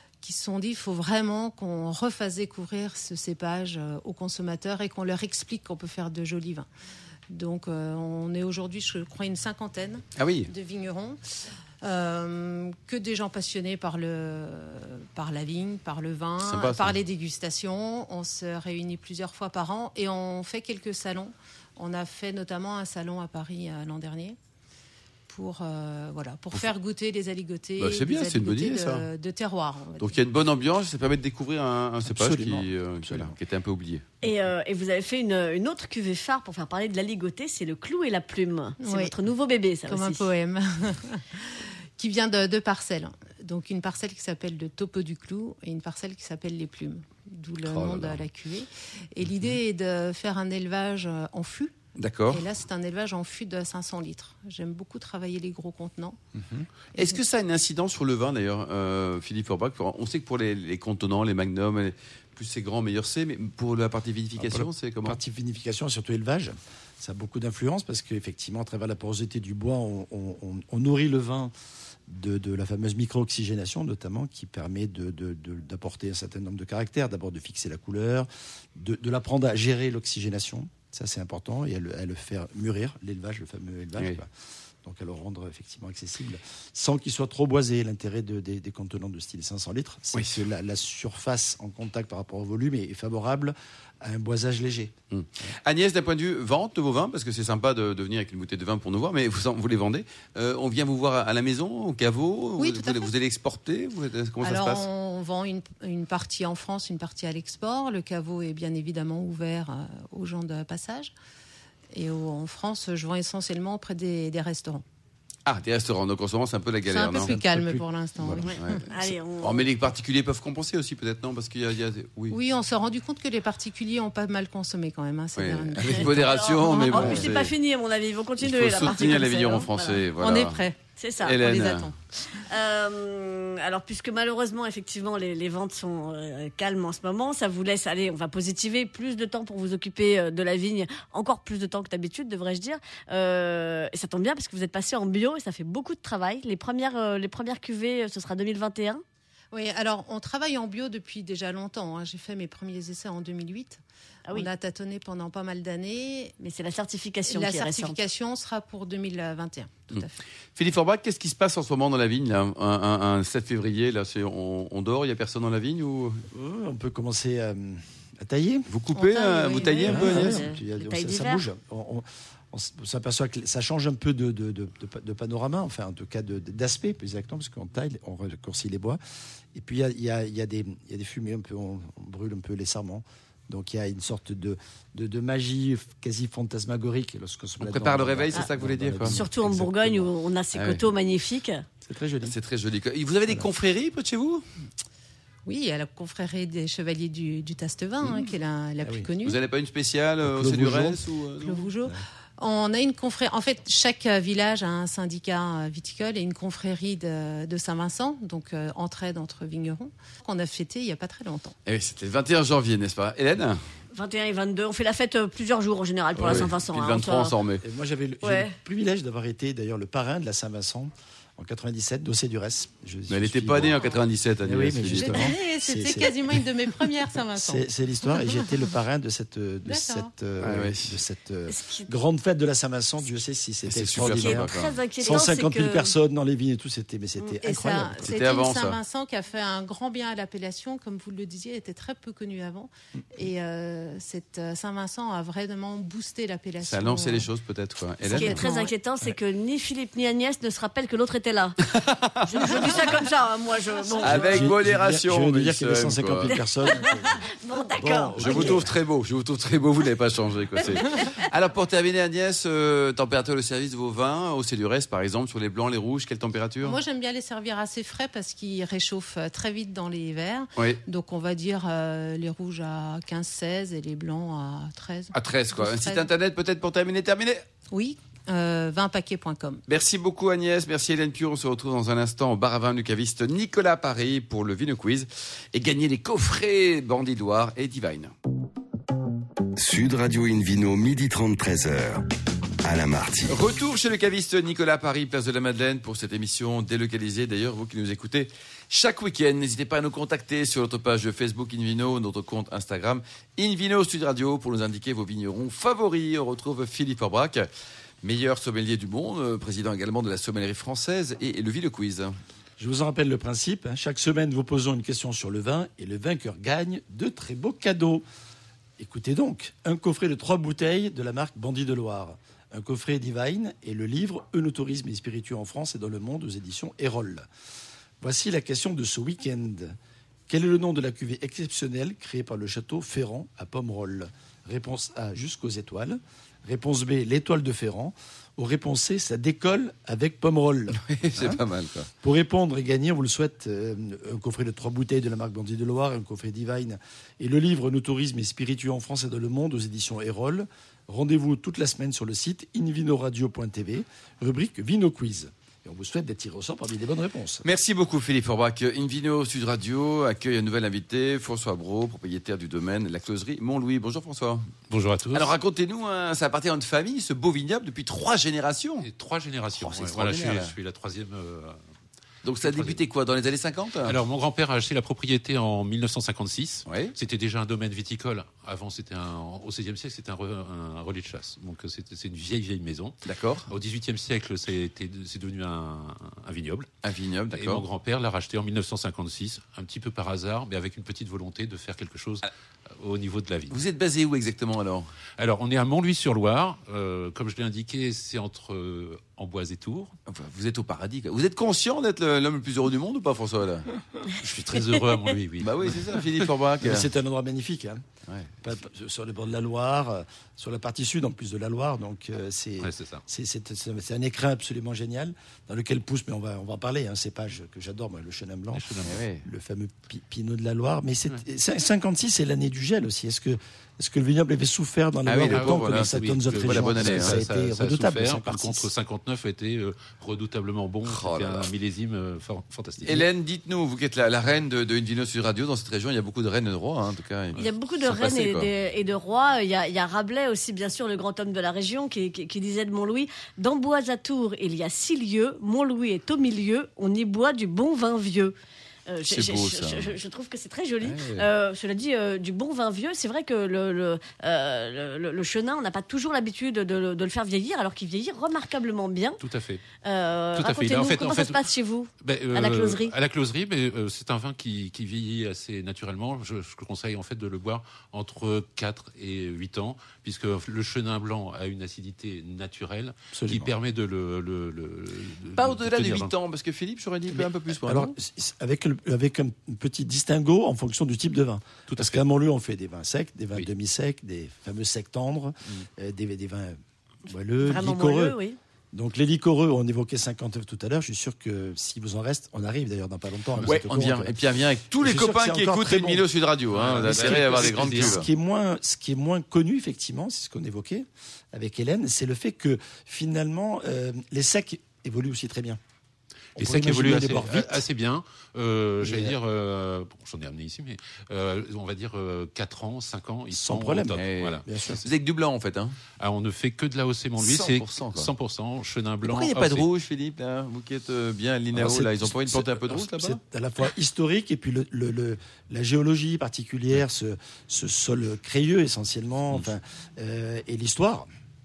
qui se sont dit il faut vraiment qu'on refasse découvrir ce cépage euh, aux consommateurs et qu'on leur explique qu'on peut faire de jolis vins. Donc euh, on est aujourd'hui, je crois, une cinquantaine Ah oui. de vignerons, euh, que des gens passionnés par, le, par la vigne, par le vin, Sympa, ça. par les dégustations. On se réunit plusieurs fois par an et on fait quelques salons. On a fait notamment un salon à Paris euh, l'an dernier. Pour, euh, voilà, pour faire goûter les aligotés. Bah, c'est bien, les c'est une bonne aligotés idée, ça. De, de terroir. on va Donc dire. il y a une bonne ambiance, ça permet de découvrir un, un cépage qui, Absolument, euh, qui, voilà, absolument. qui était un peu oublié. Et, euh, et vous avez fait une, une autre cuvée phare pour faire parler de l'aligoté, c'est le clou et la plume. C'est Oui. votre nouveau bébé, ça comme aussi. un poème, Ah bah qui vient de deux parcelles. Donc une parcelle qui s'appelle le topo du clou et une parcelle qui s'appelle les plumes, d'où le Oh là nom là. Mhm. de la cuvée. Et l'idée est de faire un élevage euh, en fût. D'accord. Et là, c'est un élevage en fût de 500 litres. J'aime beaucoup travailler les gros contenants. Est-ce que ça a une incidence sur le vin d'ailleurs, euh, Philippe Forbach On sait que pour les, les contenants, les magnums, les- plus c'est grand, meilleur c'est, mais pour la partie Ah, vinification, pour c'est La comment partie vinification et surtout élevage, ça a beaucoup d'influence parce qu'effectivement, à travers la porosité du bois, on, on- on- on nourrit le vin de, de la fameuse micro-oxygénation, notamment, qui permet de- de- de- d'apporter un certain nombre de caractères. D'abord, de fixer la couleur, de, de l'apprendre à gérer l'oxygénation. Ça, c'est important. Et à le, à le faire mûrir, l'élevage, le fameux élevage. Oui. quoi. Donc, à le rendre effectivement accessible sans qu'il soit trop boisé. L'intérêt de- des, des contenants de style 500 litres, c'est Oui. que la, la surface en contact par rapport au volume est est favorable à un boisage léger. Agnès, d'un point de vue vente de vos vins, parce que c'est sympa de, de venir avec une bouteille de vin pour nous voir, mais vous, en- vous les vendez. Euh, on vient vous voir à, à la maison, au caveau Oui, vous, tout à vous- fait. vous allez exporter vous faites- Comment Alors, ça se passe on vend une, une partie en France, une partie à l'export. Le caveau est bien évidemment ouvert euh, aux gens de passage. Et au- en France, je vends essentiellement auprès des- des restaurants. Ah, des restaurants, donc en ce moment c'est un peu la C'est galère, un peu non plus peu calme plus- pour l'instant. Voilà. oui. Ouais. Ouais. Allez, on... Oh, mais les particuliers peuvent compenser aussi peut-être, non Parce qu'il y a... il y a- oui. Oui, on s'est rendu compte que les particuliers ont pas mal consommé quand même. hein, ces Ouais, derniers temps. Avec modération, mais Oh, bon. puis c'est pas fini, à mon avis. Ils vont Il continuer faut la partie. soutenir comme les ça, vignerons hein. français. On voilà. est prêt. C'est ça. On les Hélène. attend. Euh, alors, puisque malheureusement, effectivement, les, les ventes sont euh, calmes en ce moment, ça vous laisse aller, on va positiver, plus de temps pour vous occuper euh, de la vigne, encore plus de temps que d'habitude, devrais-je dire. Euh, et ça tombe bien parce que vous êtes passé en bio et ça fait beaucoup de travail. Les premières, euh, les premières cuvées, euh, ce sera 2021. Oui, alors on travaille en bio depuis déjà longtemps. hein. J'ai fait mes premiers essais en 2008. Ah oui. On a tâtonné pendant pas mal d'années. Mais c'est la certification La qui est récente. certification sera pour 2021. Hmm. Tout à fait. Philippe Forbach, qu'est-ce qui se passe en ce moment dans la vigne là un, un- un 7 février, là, c'est- on, on dort, il n'y a personne dans la vigne ou Euh, on peut commencer à, à tailler. vous coupez, On taille, hein, oui, vous taillez un oui, oui, peu oui. Agnès Agnès Il y a- Les on- pailles ça- ça d'hiver. bouge. On, on- on s- on s'aperçoit que ça change un peu de, de- de- de pa- de panorama, enfin en tout cas de- de- d'aspect plus exactement, parce qu'on taille, on raccourcit les bois. Et puis il y a, il y a- il y a des, il y a des fumées, un peu, on, on brûle un peu les sarments. Donc il y a une sorte de, de, de magie f- quasi fantasmagorique. Lorsqu'on se On balade prépare dans- le réveil, dans- c'est ça que vous voulez dans la dire, quoi. ville. Surtout en Exactement. Bourgogne où on a ces Ah oui. coteaux magnifiques. C'est très joli. C'est très joli. Et Vous avez des confréries près de chez vous Oui, à la confrérie des Chevaliers du, du Tastevin, hein, qui est la, la Ah plus oui. connue. Hmm. Vous n'avez pas une spéciale euh, au Clos Cédurès Vougeot. ou, euh, Le non Vougeot. On a une confrérie. En fait, chaque euh, village a un syndicat euh, viticole et une confrérie de, de Saint-Vincent, donc euh, entraide entre vignerons, qu'on a fêté il n'y a pas très longtemps. Eh oui, c'était le 21 janvier, n'est-ce pas Hélène 21 et 22, on fait la fête euh, plusieurs jours en général pour Ah Oui, la oui. Saint-Vincent. Puis hein, le 23, on on sort- s'en remet. Et moi, j'avais le, j'ai Ouais. le privilège d'avoir été d'ailleurs le parrain de la Saint-Vincent en 97, d'Ossé du Reste. Je- je Mais elle n'était suis- pas née en 97, Eh oui, Agnès. mais Philippe. justement. J'étais- C'est- C'était c'est- quasiment une de mes premières Saint-Vincent. C'est c'est l'histoire et j'ai été le parrain de cette de D'accord. cette euh, Ah ouais. de cette euh, Ce qui- grande fête de la Saint-Vincent. Dieu sait si C'est c'était super Ce qui est extraordinaire. sympa. d'accord. très inquiétant, c'est 150 000 que- personnes dans les vignes et tout, c'était mais c'était Et ça, incroyable. c'était C'était avant, une ça. Saint-Vincent qui a fait un grand bien à l'appellation, comme vous le disiez, elle était très peu connue avant. Et euh, cette euh, Saint-Vincent a vraiment boosté l'appellation. Ça a lancé les choses peut-être. quoi. Ce qui est Hélène très inquiétant, c'est que ni Philippe ni Agnès ne se rappellent que l'autre était là. je, je dis ça comme ça, hein, moi. Je, bon, Avec Je- je- modération, Je veux mais dire qu'il y avait seul, 150 000 quoi. personnes. je- bon, d'accord. Bon, Je vous Ok. trouve très beau, je vous trouve très beau, vous n'avez pas changé. Quoi. c'est- Alors pour terminer Agnès, euh, température de service de vos vins, au Cédurès par exemple, sur les blancs, les rouges, quelle température Moi, j'aime bien les servir assez frais parce qu'ils réchauffent euh, très vite dans les verres. Oui, Donc on va dire euh, les rouges à 15-16 et les blancs à 13. à 13 quoi. Un 12, site 13. internet peut-être pour terminer, terminer Oui, euh, 20paquets.com. Merci beaucoup Agnès, merci Hélène Pure. On se retrouve dans un instant au bar à vin du caviste Nicolas Paris pour le Vino Quiz et gagner les coffrets Bandidoire et Divine. Sud Radio Invino, midi 30, 13h. Alain Marty. Retour chez le caviste Nicolas Paris, place de la Madeleine, pour cette émission délocalisée. D'ailleurs, vous qui nous écoutez chaque week-end, n'hésitez pas à nous contacter sur notre page Facebook Invino, notre compte Instagram Invino Sud Radio pour nous indiquer vos vignerons favoris. On retrouve Philippe Orbrac, meilleur sommelier du monde, euh, président également de la sommellerie française et et le Vino Quiz. Je vous en rappelle le principe. hein. Chaque semaine, vous posons une question sur le vin et le vainqueur gagne de très beaux cadeaux. Écoutez donc, un coffret de trois bouteilles de la marque Bandit de Loire, un coffret Divine et le livre Œnotourisme et spiritueux en France et dans le monde aux éditions Erol. Voici la question de ce week-end. Quel est le nom de la cuvée exceptionnelle créée par le château Ferrand à Pomerol Réponse A, jusqu'aux étoiles. Réponse B, l'étoile de Ferrand. Ou réponse C, ça décolle avec Pomerol. C'est pas mal, quoi. Pour répondre et gagner, on vous le souhaite, euh, un coffret de trois bouteilles de la marque Bandit de Loire, un coffret Divine et le livre Nos tourismes et spiritueux en France et dans le monde aux éditions Erol. Rendez-vous toute la semaine sur le site invinoradio.tv, rubrique Vino Quiz. Et on vous souhaite d'être tiré au sort parmi les bonnes réponses. Merci beaucoup Philippe Orbach. Invino Sud Radio accueille un nouvel invité, François Bro, propriétaire du domaine La Closerie Mont-Louis. Bonjour François. Bonjour à tous. Alors racontez-nous, hein, ça appartient à une famille, ce beau vignoble depuis trois générations. Et trois générations. Oh, c'est Ouais, voilà, je, suis, extraordinaire. je suis la troisième. euh, Donc ça a Troisième. débuté quoi Dans les années 50 Alors, mon grand-père a acheté la propriété en 1956. Oui. C'était déjà un domaine viticole. Avant, c'était un, au XVIe siècle, c'était un, re- un relais de chasse. Donc, euh, c'était- c'est une vieille, vieille maison. D'accord. Au XVIIIe siècle, c'était- c'est devenu un, un vignoble. Un vignoble, Et mon d'accord. grand-père l'a racheté en 1956, un petit peu par hasard, mais avec une petite volonté de faire quelque chose euh, au niveau de la vie. Vous êtes basé où exactement alors Alors, on est à Montluis-sur-Loire. Euh, comme je l'ai indiqué, c'est entre euh, Amboise et Tours. Enfin, Vous êtes au paradis. quoi. Vous êtes conscient d'être le- l'homme le plus heureux du monde ou pas, François là Je suis très heureux à Montluis, oui. Bah oui, c'est ça, Philippe Orbach. Mais C'est un endroit magnifique, hein. Ouais. Pas- pas- sur le bord de la Loire, euh, sur la partie sud en plus de la Loire, donc euh, c'est Ouais, c'est ça. c'est- c'est- c'est- c'est un écrin absolument génial dans lequel pousse, mais on va, on va en parler, un cépage que j'adore, moi, le chenin blanc. Les chemins blancs. Eh oui. le fameux pi- Pinot de la Loire. Mais c'est- cin- 56, c'est l'année du gel aussi. Est-ce que Est-ce que le vignoble avait souffert dans les Ah oui, meilleurs le temps pauvre, que hein, voilà, les Saturnes euh, d'autres voilà, régions bonne année, Ça, hein, a été redoutable. souffert. Par 56. contre, 59 a été euh, redoutablement bon. Oh C'était là là. un millésime euh, fa- fantastique. Hélène, dites-nous, vous qui êtes la, la reine de, de Invino Sud Radio, dans cette région, il y a beaucoup de reines et de rois, hein, en tout cas. Il y a beaucoup Ils de sont reines passés, et, quoi. des- et de rois. Il y, a, il y a Rabelais aussi, bien sûr, le grand homme de la région, qui, qui- qui disait de Montlouis D'Amboise à Tours, il y a six lieux. Montlouis est au milieu. On y boit du bon vin vieux. Euh, je- C'est je- beau, je, ça. je- je trouve que c'est très joli. Ouais. Euh, cela dit, euh, du bon vin vieux, c'est vrai que le, le, euh, le- le- le chenin, on n'a pas toujours l'habitude de, le- de le faire vieillir, alors qu'il vieillit remarquablement bien. Tout à fait. Euh, Tout à fait. Racontez-nous En fait- comment en ça fait- se passe chez vous. Ben, euh, À la closerie. À la closerie, mais, euh, c'est un vin qui, qui vieillit assez naturellement. Je, je conseille en fait de le boire entre 4 et 8 ans, puisque le chenin blanc a une acidité naturelle qui Absolument. permet de le. le- le- de- Pas de au-delà de tenir 8 ans, parce que Philippe, j'aurais dit hein. Mais, un peu plus. moi, Alors, non c- c- avec, le- avec un petit distinguo en fonction du type de vin. Tout à Parce fait. qu'à Montlieu, on fait des vins secs, des vins Oui. demi-secs, des fameux secs tendres, Mm. euh, des, des vins moelleux, Vraiment liquoreux. moelleux, oui. Donc les liquoreux, on évoquait 59 tout à l'heure, je suis sûr que s'il vous en reste, on arrive d'ailleurs dans pas longtemps. à Ouais, cette hein. on vient. rencontre. Et puis, on vient avec tous les Je suis sûr copains que c'est qui encore écoutent très Invino bon. Ah, Sud Radio. Hein, Mais vous avez ce qui- intérêt à avoir ce des qui- grandes Ce pubs. qui est moins, ce qui est moins connu effectivement, c'est ce qu'on évoquait avec Hélène, c'est le fait que finalement euh, les secs évoluent aussi très bien. On Et pourrait ça qui évolue imaginer assez, des bords vite. assez bien. Euh, J'allais Et, dire, euh, bon, j'en ai amené ici, mais euh, on va dire 4 ans, 5 ans, ils Sans sont au problème. top. Eh, Voilà. Bien sûr. Vous êtes que du blanc, en fait. Hein. Ah, on ne fait que de la hausse et lui, c'est 100%, quoi. 100%, chenin blanc. Pourquoi il n'y a pas de AOC. rouge, Philippe là Vous qui êtes euh, bien Alors, l'INAO, Ah, c'est- là, ils ont pas envie de planter un peu de alors, rouge là-bas C'est à la fois historique et puis le- le- le- la géologie particulière, ce, ce sol crayeux essentiellement, enfin, euh, et l'histoire